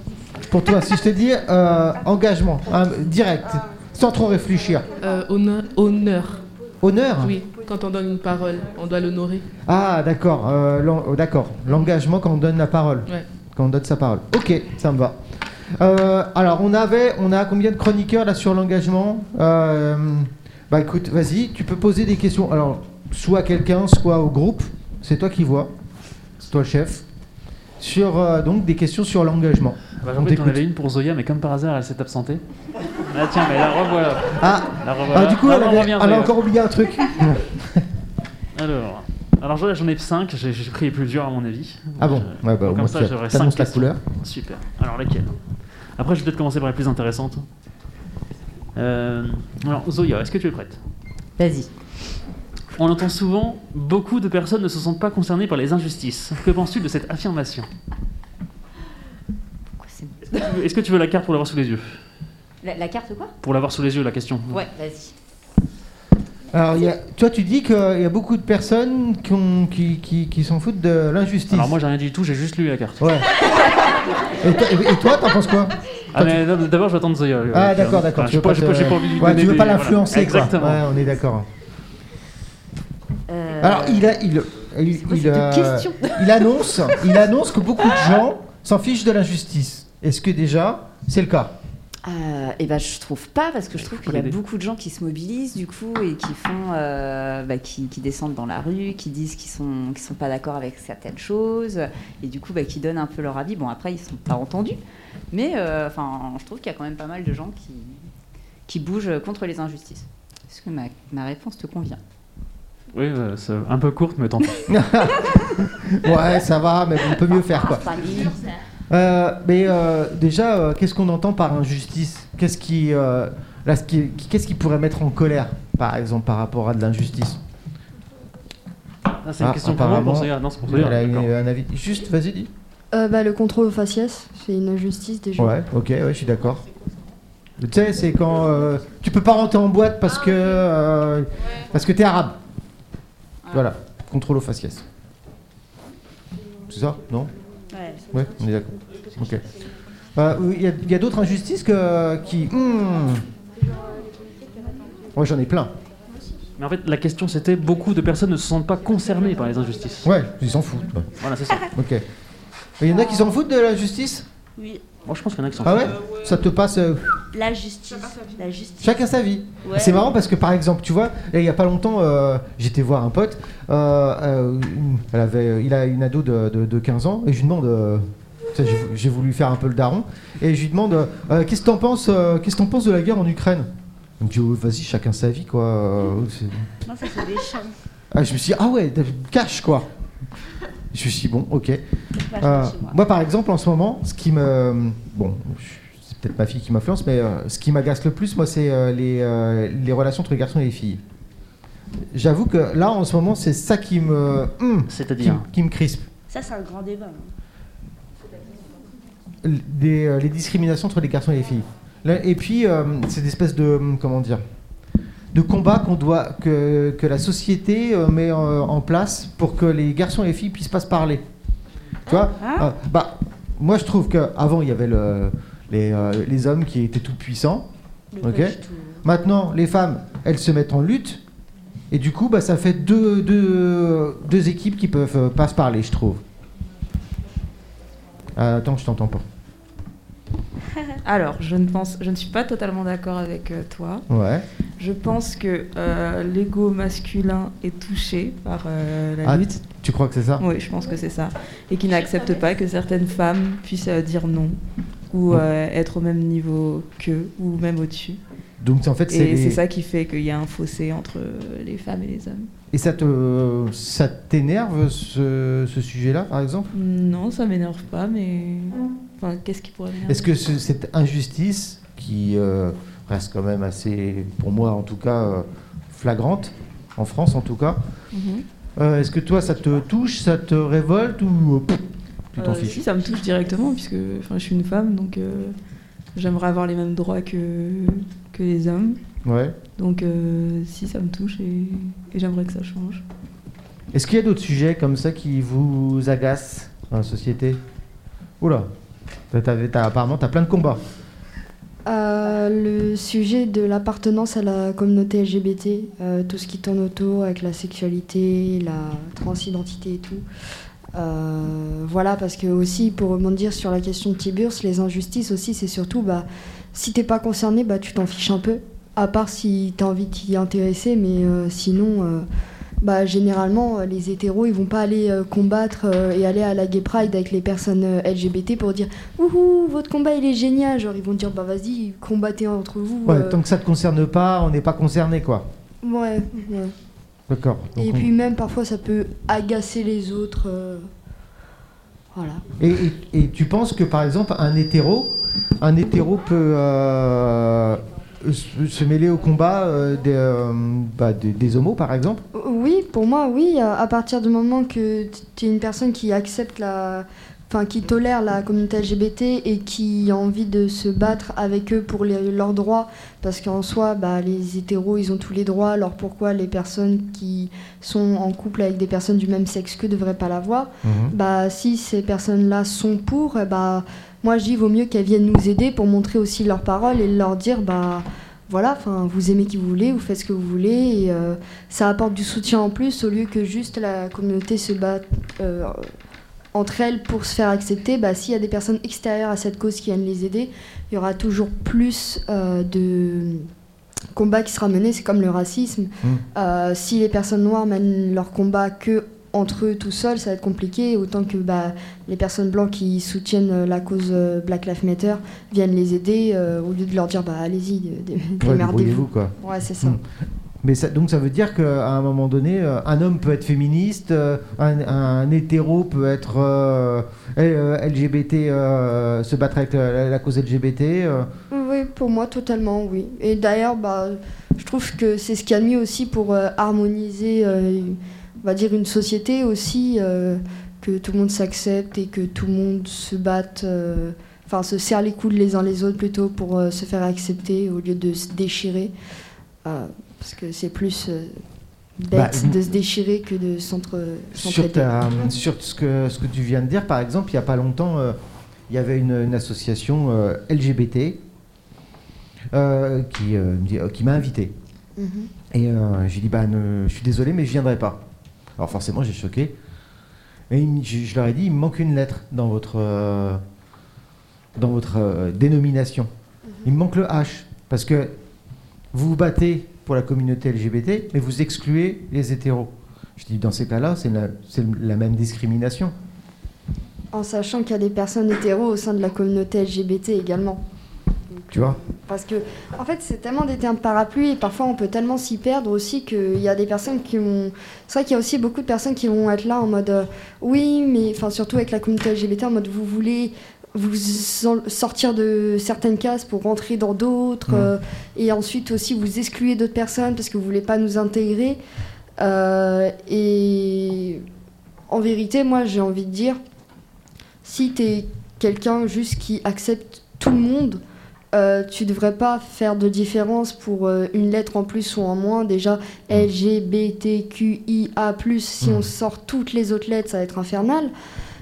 Pour toi, si je te dis euh, engagement, hein, direct, sans trop réfléchir. Euh, honneur, honneur. Honneur Oui, quand on donne une parole, on doit l'honorer. Ah, d'accord, euh, l'en- oh, d'accord. L'engagement quand on donne la parole. Ouais. Quand on donne sa parole. Ok, ça me va. Euh, alors, on avait, on a combien de chroniqueurs là sur l'engagement Euh, Bah écoute, vas-y, tu peux poser des questions. Alors, soit à quelqu'un, soit au groupe. C'est toi qui vois. C'est toi le chef. Sur euh, donc des questions sur l'engagement. Bah, On J'en t'écoute. avais une pour Zoya, mais comme par hasard, elle s'est absentée. Ah tiens, mais la revoilà. Ah, la revoilà. Ah, du coup, Non, elle, non, avait- on revient, elle a Zoya. encore oublié un truc. Alors, alors j'en- j'en ai 5, j'ai j'ai pris les plus durs à mon avis. Ah bon, Donc, euh, ouais, bah, au Comme moins, ça, tu as- j'aurai cinq t'annonces la questions. couleur. Super. Alors, laquelle Après, je vais peut-être commencer par les plus intéressantes. Euh, alors, Zoya, est-ce que tu es prête Vas-y. On entend souvent beaucoup de personnes ne se sentent pas concernées par les injustices. Que penses-tu de cette affirmation Est-ce que tu veux- Est-ce que tu veux la carte pour l'avoir sous les yeux La, la carte quoi Pour l'avoir sous les yeux, la question. Mm. Ouais, vas-y. Alors, il y a- toi, tu dis qu'il y a beaucoup de personnes qui, ont- qui- qui- qui s'en foutent de l'injustice. Alors moi j'ai rien dit du tout, j'ai juste lu la carte. Ouais. Et toi- et- et toi, t'en penses quoi Ah mais non, d'abord je vais attendre Zoya. euh, Ah puis, d'accord, euh, d'accord. enfin, tu J'ai veux pas, pas j'ai te- pas, j'ai pas envie de lui Ouais, donner tu veux pas des- voilà. l'influencer, quoi. Exactement. Euh, Ouais, on est d'accord. Alors il a, il, il, il, cette euh, question il annonce, il annonce que beaucoup de gens s'en fichent de l'injustice. Est-ce que déjà c'est le cas et ben je trouve pas parce que je trouve qu'il y a l'aider. beaucoup de gens qui se mobilisent du coup et qui font, euh, bah, qui, qui descendent dans la rue, qui disent qu'ils sont, qu'ils sont pas d'accord avec certaines choses et du coup bah, qui donnent un peu leur avis. Bon après ils sont pas entendus, mais euh, enfin je trouve qu'il y a quand même pas mal de gens qui qui bougent contre les injustices. Est-ce que ma, ma réponse te convient Oui, euh, c'est un peu courte mais tant pis. Ouais, ça va, mais on peut mieux faire quoi. Ah, Pas sûr, ça. Euh, mais euh, déjà, euh, qu'est-ce qu'on entend par injustice Qu'est-ce qui, euh, là, ce qui- qui- qu'est-ce qui pourrait mettre en colère, par exemple, par rapport à de l'injustice Ah, c'est une question pour moi ou pour Zoya Non, c'est pour Zoya. elle a eu d'accord. un avis. Juste, vas-y, dis. Euh, bah, le contrôle aux faciès, c'est une injustice déjà. Ouais, ok, ouais, je suis d'accord. Tu sais, c'est quand euh, tu peux pas rentrer en boîte parce que euh, parce que t'es arabe. Voilà, contrôle aux faciès. C'est ça Non Ouais. on est d'accord. Ok. Euh, oui, Il y a- il y a, d'autres injustices que, qui. Hmm. Ouais, j'en ai plein. Mais en fait la question c'était beaucoup de personnes ne se sentent pas concernées par les injustices. Ouais, ils s'en foutent. quoi. Voilà c'est ça. Ok. Il y en a qui s'en foutent de la justice Oui. Moi je pense qu'il y en a qui s'en Ah ouais foutent. Ça te passe. euh, La justice. La justice. Chacun sa vie. Ouais. C'est marrant parce que par exemple, tu vois, là, il y a pas longtemps, euh, j'étais voir un pote, euh, euh, une- elle avait, il a une ado de, de- de 15 ans, et je lui demande, euh, tu sais, j'ai vou- j'ai voulu faire un peu le daron, et je lui demande, euh, Euh, qu'est-ce que t'en penses, euh, qu'est-ce que t'en penses de la guerre en Ukraine Elle me dit, Oh, vas-y, chacun sa vie, quoi. euh, c'est- Non, ça c'est des chants. ah, je me suis dit, ah ouais, d- cash quoi. Je me suis dit, bon, ok. Vachement Euh, chez moi. moi, par exemple, en ce moment, ce qui me. Bon, je- c'est peut-être ma fille qui m'influence, mais euh, ce qui m'agace le plus, moi, c'est euh, les, euh, les relations entre les garçons et les filles. J'avoue que là, en ce moment, c'est ça qui me. hum, C'est-à-dire qui, qui me crispe. Ça c'est un grand débat. hein. L- des, euh, les discriminations entre les garçons et les filles. Là, et puis, euh, cette espèce de. hum, Comment dire de combat qu'on doit que, que la société euh, met en, en place pour que les garçons et les filles puissent pas se parler. Tu vois Ah. Euh, Bah moi je trouve que avant il y avait le, les, euh, les hommes qui étaient tout puissants. Le ok pas du tout. Maintenant les femmes elles se mettent en lutte et du coup bah ça fait deux, deux, deux équipes qui peuvent euh, pas se parler je trouve. Euh, attends je t'entends pas. Alors, je ne pense, je ne suis pas totalement d'accord avec euh, toi. Ouais. Je pense que euh, l'ego masculin est touché par euh, la Ah, lutte. tu crois que c'est ça Oui, je pense que c'est ça, et qui n'accepte pas que certaines femmes puissent euh, dire non ou Ouais. euh, être au même niveau qu'eux ou même au-dessus. Donc en fait c'est Et les- c'est ça qui fait qu'il y a un fossé entre euh, les femmes et les hommes. Et ça te ça t'énerve ce, ce sujet là par exemple Non, ça m'énerve pas, mais enfin, qu'est-ce qui pourrait m'énerver Est-ce que ce- cette injustice, qui euh, reste quand même assez, pour moi en tout cas, euh, flagrante, en France en tout cas, Mhm. euh, est-ce que toi ça te touche, ça te révolte ou euh, pff, tu t'en Euh, fiches Si, ça me touche directement, puisque enfin, je suis une femme, donc euh, j'aimerais avoir les mêmes droits que, que les hommes. Ouais. Donc euh, si, ça me touche et, et j'aimerais que ça change. Est-ce qu'il y a d'autres sujets comme ça qui vous agacent dans la société Oula, T'as- t'as- t'as- apparemment, t'as plein de combats. Euh, le sujet de l'appartenance à la communauté LGBT, euh, tout ce qui tourne autour avec la sexualité, la transidentité et tout. Euh, voilà, parce que aussi, pour rebondir sur la question de Tiburce, les injustices aussi, c'est surtout, bah, si t'es pas concerné, bah, tu t'en fiches un peu, à part si t'as envie de t'y intéresser, mais euh, sinon, euh, bah, généralement, euh, les hétéros, ils vont pas aller euh, combattre euh, et aller à la Gay Pride avec les personnes euh, LGBT pour dire « Ouhou, votre combat, il est génial !» Genre, ils vont dire « Bah, vas-y, combattez entre vous Ouais, euh. Tant que ça te concerne pas, on n'est pas concerné, quoi. Ouais, ouais. D'accord. Donc Et on- puis même, parfois, ça peut agacer les autres. euh. Voilà. Et, et- et tu penses que par exemple un hétéro, un hétéro peut euh, se se mêler au combat euh, des, euh, bah, des, des homos par exemple Oui, pour moi, oui. À à partir du moment que tu es une personne qui accepte la. Enfin, qui tolère la communauté LGBT et qui a envie de se battre avec eux pour les- leurs droits, parce qu'en soi, bah, les hétéros, ils ont tous les droits, alors pourquoi les personnes qui sont en couple avec des personnes du même sexe que devraient pas l'avoir Mhm. bah, si ces personnes-là sont pour, eh bah, moi je dis vaut mieux qu'elles viennent nous aider pour montrer aussi leur parole et leur dire bah voilà, 'fin, vous aimez qui vous voulez, vous faites ce que vous voulez, et euh, ça apporte du soutien en plus au lieu que juste la communauté se batte euh, entre elles pour se faire accepter. Bah, S'il y a des personnes extérieures à cette cause qui viennent les aider, il y aura toujours plus euh, de combat qui sera mené, c'est comme le racisme. Mm. Hum. Euh, si les personnes noires mènent leur combat que entre eux tout seuls, ça va être compliqué, autant que bah, les personnes blanches qui soutiennent euh, la cause euh, Black Lives Matter viennent les aider euh, au lieu de leur dire bah allez-y, euh, dé- démerdez-vous. débrouillez-vous, quoi. Ouais, c'est ça. Mm. Mais ça, donc ça veut dire qu'à un moment donné, euh, un homme peut être féministe, euh, un, un hétéro peut être euh, L- euh, LGBT, euh, se battre avec la, la- la cause LGBT. euh. Oui, pour moi, totalement, oui. Et d'ailleurs, bah, je trouve que c'est ce qu'il y a de mieux aussi pour euh, harmoniser, euh, on va dire, une société aussi, euh, que tout le monde s'accepte et que tout le monde se batte, euh, enfin, se serre les coudes les uns les autres plutôt pour euh, se faire accepter au lieu de se déchirer. Euh, parce que c'est plus euh, bête Bah, de se déchirer que de s'entre. Sur, s'entraider. ta- euh, sur ce, que, ce que tu viens de dire, par exemple, il n'y a pas longtemps, euh, il y avait une, une association euh, LGBT euh, qui, euh, me dit- euh, qui m'a invité. Mhm. Et euh, j'ai dit, bah, ne- je suis désolé, mais je viendrai pas. Alors forcément, j'ai choqué. Et il me- je, je leur ai dit, il me manque une lettre dans votre, euh, dans votre euh, dénomination. Il me manque le H. Parce que vous vous battez pour la communauté LGBT, mais vous excluez les hétéros. Je dis, dans ces cas-là, c'est la, c'est la même discrimination. En sachant qu'il y a des personnes hétéros au sein de la communauté LGBT également. Tu vois Parce que, en fait, c'est tellement des termes parapluies et parfois on peut tellement s'y perdre aussi qu'il y a des personnes qui ont. C'est vrai qu'il y a aussi beaucoup de personnes qui vont être là en mode euh, oui, mais enfin, surtout avec la communauté LGBT, en mode vous voulez vous en- sortir de certaines cases pour rentrer dans d'autres Mhm. euh, et ensuite aussi vous excluez d'autres personnes parce que vous voulez pas nous intégrer. Euh, et en vérité, moi j'ai envie de dire si t'es quelqu'un juste qui accepte tout le monde, euh, tu devrais pas faire de différence pour euh, une lettre en plus ou en moins. Déjà, LGBTQIA, si on sort toutes les autres lettres, ça va être infernal.